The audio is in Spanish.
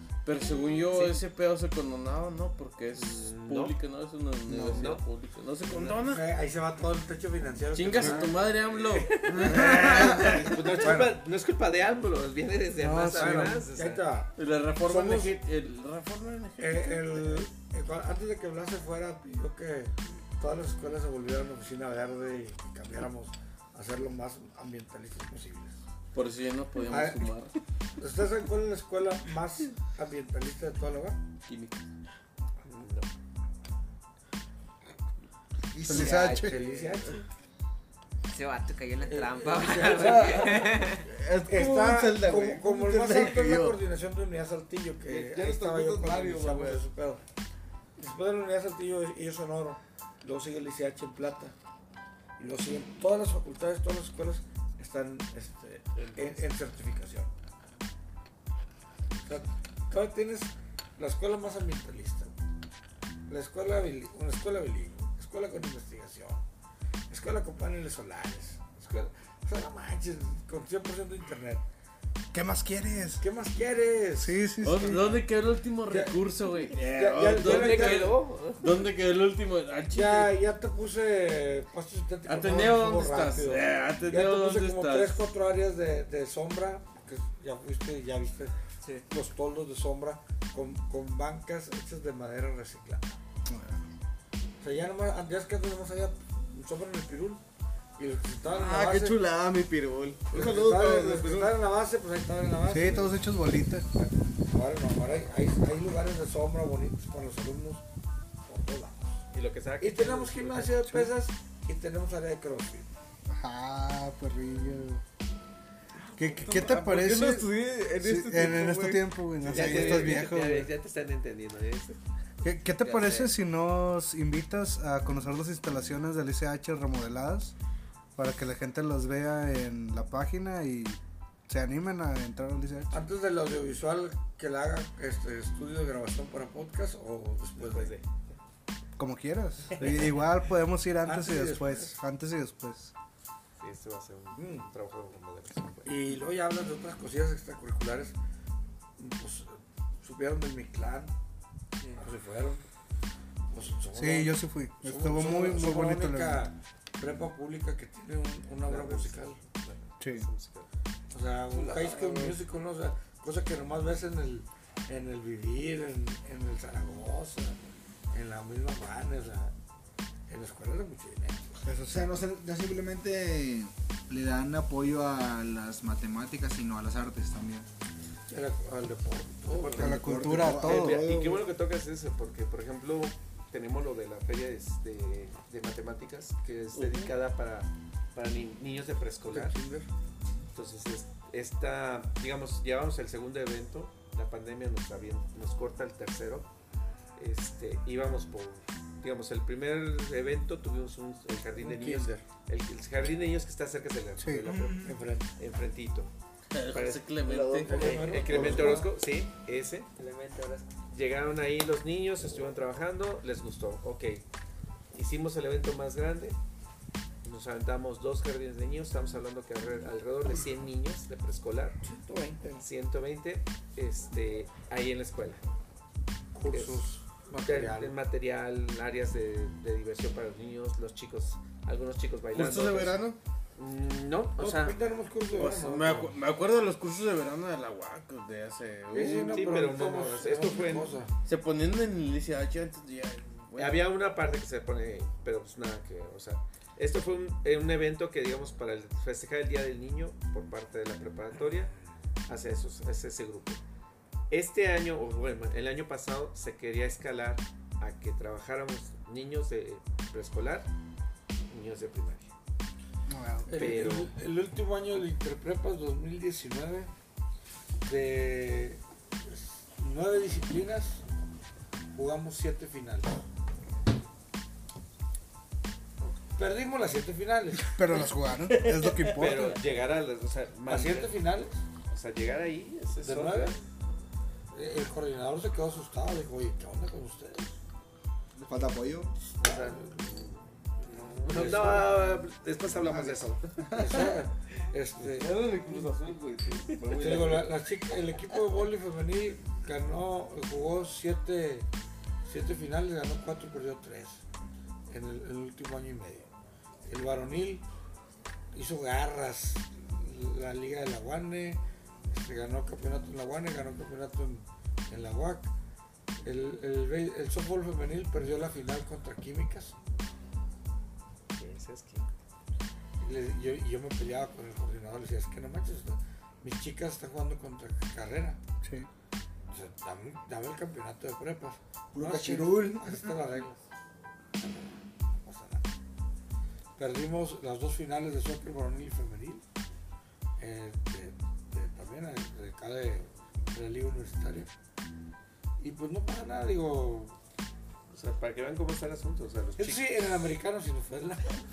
Pero según yo, Sí. ese pedo se condonaba, ¿no? Porque es Mm, no. pública, ¿no? Es una universidad no. pública. No se condona. Eh, Ahí se va todo el techo financiero. Chingas a tu madre, AMLO. Pues no, es Bueno. culpa, no es culpa de AMLO, viene desde No, más sí, atrás, bueno, o ahí sea. te va. La reforma Somos- energé- el reforma energética. Eh, el- el- antes de que hablase fuera, pidió que todas las escuelas se volvieran oficina verde y que cambiáramos a ser lo más ambientalistas posibles. Por si ya nos podíamos Ah. fumar ¿Ustedes saben cuál es la escuela más ambientalista de toda la hogar? química. El ICH. El ICH. Ese vato cayó en la Eh, eh, trampa. barra, o sea, güey. Es como un Zelda, Está güey. como, como el más alto es la yo. coordinación de Unidad Saltillo, que Ya ahí no estaba yo cuando Mario, iniciamos güey, eso. su pedo. Después de la Unidad Saltillo ellos son oro, luego sigue el ICH en plata, y luego siguen todas las facultades, todas las escuelas están este, en, en certificación. O sea, todavía tienes la escuela más ambientalista, la escuela, bili- una escuela bilingüe, escuela con investigación, escuela con paneles solares, escuela, o sea, no manches, con 100% de internet. ¿Qué más quieres? ¿Qué más quieres? Sí, sí, ¿Dó- sí. ¿Dónde quedó el último recurso, güey? Eh, ya- ya- ¿Dónde ya- quedó? ¿Dónde quedó el último? Ah, chile. Ya, ya te puse pasto sintético. Ateneo, no, ¿dónde subo estás? rápido. Eh, ya Ateneo, te puse ¿dónde como estás? 3, 4 áreas de, de sombra, que ya fuiste, ya viste Sí. los toldos de sombra con, con bancas hechas de madera reciclada. O sea, ya nomás, ya es que antes nomás había sombra en el pirul y los que estaban en la Ah, base. qué chulada, mi pirul. los Un que saludo estaban- para Los que estaban en la base, pues ahí estaban en Ah, la base. Sí, todos hechos bolitas. Ahora no, ahora hay, hay, hay lugares de sombra bonitos para los alumnos por todos lados. Y lo que sea Y que- tenemos gimnasio de pesas y tenemos área de crossfit. Ajá, perrillo. ¿Qué, qué, Ah, qué te ¿Por qué no parece? estudié en este Sí, en, en tiempo, este güey? tiempo, güey. no Ya, sé, ya te- estás ya- viejo, ya, güey. ya te están entendiendo. ¿eh? ¿Qué, qué te Ya parece sé. si nos invitas a conocer las instalaciones del ICH remodeladas para que la gente las vea en la página y se animen a entrar al ICH? Antes del audiovisual que la haga este estudio de grabación para podcast o después Pues de de- Como quieras. I- Igual podemos ir antes, Antes y y después. Antes y después. Sí, esto va a ser un, Mm. un trabajo de moderación. güey. y luego ya hablan de otras cosillas extracurriculares. Pues supieron de mi clan, Sí. pues se fueron. Pues, somos la- Sí, yo sí fui. somos- Estuvo somos- muy, muy somos la bonito el única evento. prepa pública que tiene un- una obra musical. Sí. O sea, un high school musical, ¿no? o sea, cosa que nomás ves en el, en el vivir, en, en el Zaragoza, en la misma van, en la, en la escuela de mucho dinero. O sea, no, se- no simplemente le dan apoyo a las matemáticas, sino a las artes también. Y Al, al deporte. todo, A la Oh, deporte, cultura, a todo. Eh, todo. mira, y qué bueno que tocas eso, porque por ejemplo, tenemos lo de la feria este, de matemáticas, que es dedicada para, para ni- niños de preescolar. Entonces, es- esta, digamos, llevamos el segundo evento, la pandemia nos, avien- nos corta el tercero. Este, íbamos por, digamos, el primer evento tuvimos un, el jardín de niños. El, el jardín de niños que está cerca de la, Sí. de la Enfrente. enfrentito. José El, Clemente. el Clemente Orozco, sí, ese. Llegaron ahí los niños, estuvieron trabajando, les gustó, ok. Hicimos el evento más grande, nos aventamos dos jardines de niños, estamos hablando que alre- alrededor de 100 niños de preescolar, 120 este, ahí en la escuela. Cursos, El material. material, áreas de, de diversión para los niños, los chicos, algunos chicos bailando. ¿Cursos de otros- verano? Mm, No, o sea, Ahorita tenemos cursos de Pues, verano. me, acu- me acuerdo de los cursos de verano de la UAC de hace. Sí, uh, no, Sí, pero no, somos- no, esto fue en- cosa. Se ponían en el ICH antes de ya. bueno, Había una parte que se pone, pero pues nada que, o sea, esto fue un, eh, un evento que digamos para el- festejar el Día del Niño por parte de la preparatoria hacia, esos, hacia ese grupo. Este año, o bueno, el año pasado se quería escalar a que trabajáramos niños de preescolar, niños de primaria. El, Pero- el- el último año de Interprepas 2019, de nueve disciplinas, jugamos siete finales. Perdimos las siete finales. Pero las jugaron, es lo que importa. Pero llegar a, las- o sea, Las siete finales, o sea, llegar ahí, es- es de otra. nueve, eh, el coordinador se quedó asustado. Dijo, oye, ¿qué onda con ustedes? ¿Le falta apoyo? O sea, no, Eso- no, después hablamos de eso. eso- este, Pues Te digo, la- la chica- el equipo de vóley femenil ganó, jugó siete, siete finales, ganó cuatro y perdió tres en el, el último año y medio. El varonil hizo garras, la liga de la Guane, este, ganó campeonato en la Guane, ganó campeonato en, en la UAC. El, el, be- el softball femenil perdió la final contra Químicas Ah, Piensas que- y le- yo, y yo me peleaba con el coordinador, le decía, es que no manches, o sea, mis chicas están jugando contra carrera. Sí. O sea, dame, dame el campeonato de prepas. Puro No, cachirul. sí, Así están las reglas. No pasa nada. Perdimos las dos finales de soccer varonil y femenil. eh, de- de- también eh, de acá de, de la liga universitaria. Y pues no pasa nada, digo. O sea, para que vean cómo está el asunto. O sea, los Eso chicos, sí, en el americano sin ofenderla.